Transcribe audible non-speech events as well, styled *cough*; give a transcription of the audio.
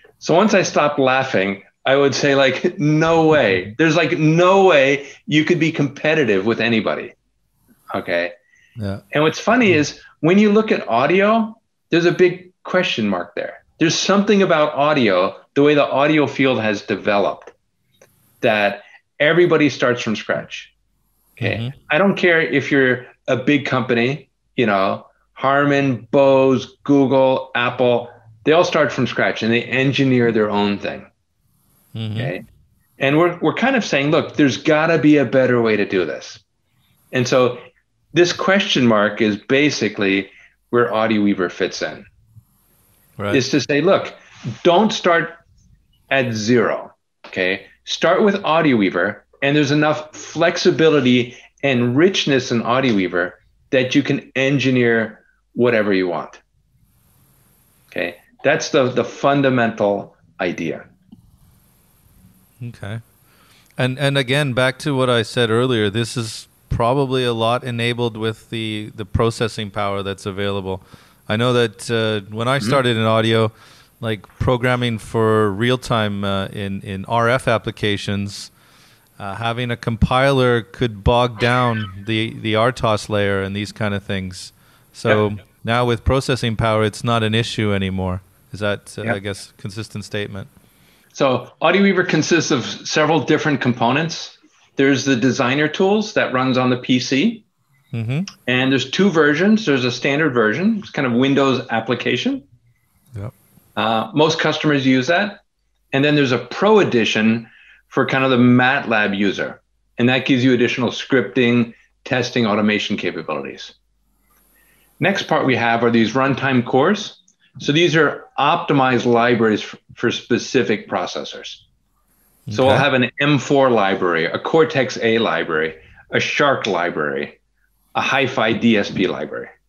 So once I stopped laughing, I would say, like, *laughs* no way. There's like no way you could be competitive with anybody. Okay. Yeah. And what's funny is when you look at audio, there's a big question mark there. There's something about audio, the way the audio field has developed, that everybody starts from scratch. Okay. Mm-hmm. I don't care if you're a big company, you know, Harman, Bose, Google, Apple, they all start from scratch and they engineer their own thing. Mm-hmm. Okay. And we're, we're kind of saying, look, there's got to be a better way to do this. And so this question mark is basically where Audio Weaver fits in. Right. Is to say, look, don't start at zero. Okay. Start with AudioWeaver, and there's enough flexibility and richness in AudioWeaver that you can engineer whatever you want. Okay. That's the, the fundamental idea. Okay. And and again, back to what I said earlier, this is probably a lot enabled with the the processing power that's available. I know that uh, when I mm-hmm. started in audio, like programming for real time uh, in in RF applications, uh, having a compiler could bog down the the RTOS layer and these kind of things. So yep. now with processing power, it's not an issue anymore. Is that uh, yep. I guess consistent statement? So AudioWeaver consists of several different components. There's the designer tools that runs on the PC. Mm-hmm. And there's two versions. There's a standard version, it's kind of Windows application. Yep. Uh, most customers use that. And then there's a pro edition for kind of the MATLAB user. And that gives you additional scripting, testing, automation capabilities. Next part we have are these runtime cores. So these are optimized libraries for, for specific processors. Okay. So we'll have an M4 library, a Cortex A library, a SHARC library, a Hi-Fi DSP library.